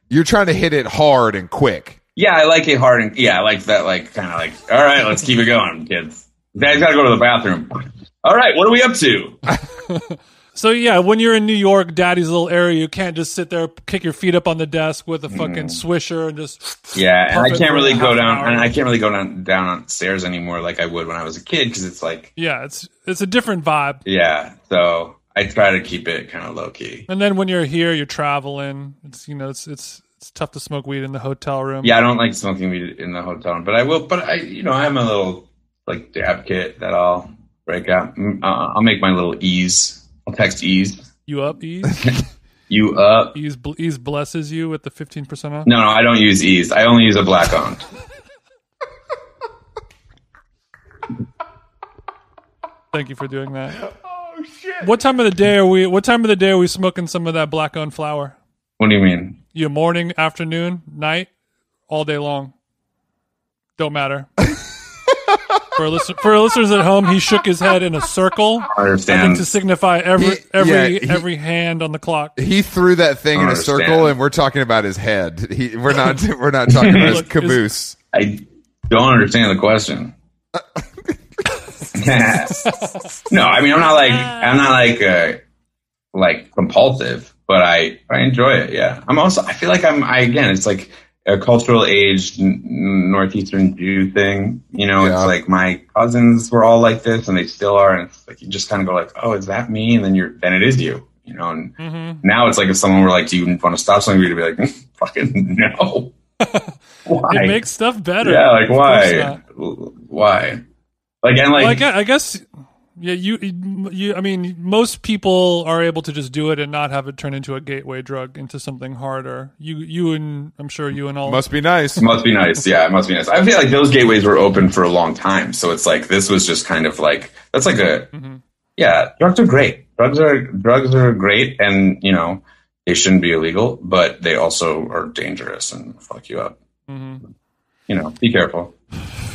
You're trying to hit it hard and quick. yeah, I like it hard and yeah, I like that. Like kind of like all right, let's keep it going, kids. Dad's got to go to the bathroom. All right, what are we up to? so yeah, when you're in New York, Daddy's little area, you can't just sit there, kick your feet up on the desk with a fucking swisher and just. Yeah, and Puff I it can't for really half go an down, hour. and I can't really go down downstairs anymore like I would when I was a kid because it's like, Yeah, it's it's a different vibe. yeah. So I try to keep it kind of low key. And then when you're here, you're traveling. It's you know, it's it's it's tough to smoke weed in the hotel room. Yeah, I don't like smoking weed in the hotel, but I will. But I, you know, I'm a little like dab kit that I'll break out. Mm, Uh, I'll make my little ease. I'll text ease You up, ease, you up. ease, bl- ease blesses you with the fifteen percent off. No, no, I don't use ease. I only use a black on. Thank you for doing that. Oh shit! What time of the day are we? What time of the day are we smoking some of that black on flower? What do you mean? You morning, afternoon, night, all day long. Don't matter. for, listen- for listeners at home, he shook his head in a circle. I I understand. think to signify every He- every yeah, he- every hand on the clock. He threw that thing in a Understand. circle, and we're talking about his head. He, we're not. We're not talking about his Look, is- caboose. I don't understand the question. no, I mean I'm not like I'm not like uh, like compulsive, but I I enjoy it. Yeah, I'm also I feel like I'm I again it's like a cultural age n- n- northeastern Jew thing. You know, Yeah. it's like my cousins were all like this, and they still are. And it's like you just kind of go like, oh, is that me? And then you're then it is you. You know, and Mm-hmm. now it's like if someone were like, do you want to stop something? You'd be like, "Mm, fucking no. Why? It makes stuff better. Yeah, like Of course why? not. Why? Like and like, Well, I guess, I guess yeah, you, you, I mean, most people are able to just do it and not have it turn into a gateway drug into something harder. You, you, and I'm sure you and all. Must be nice. it must be nice. Yeah, it must be nice. I feel like those gateways were open for a long time, so it's like this was just kind of like that's like a Mhm. yeah. Drugs are great. Drugs are drugs are great, and you know they shouldn't be illegal, but they also are dangerous and fuck you up. Mhm. You know, be careful.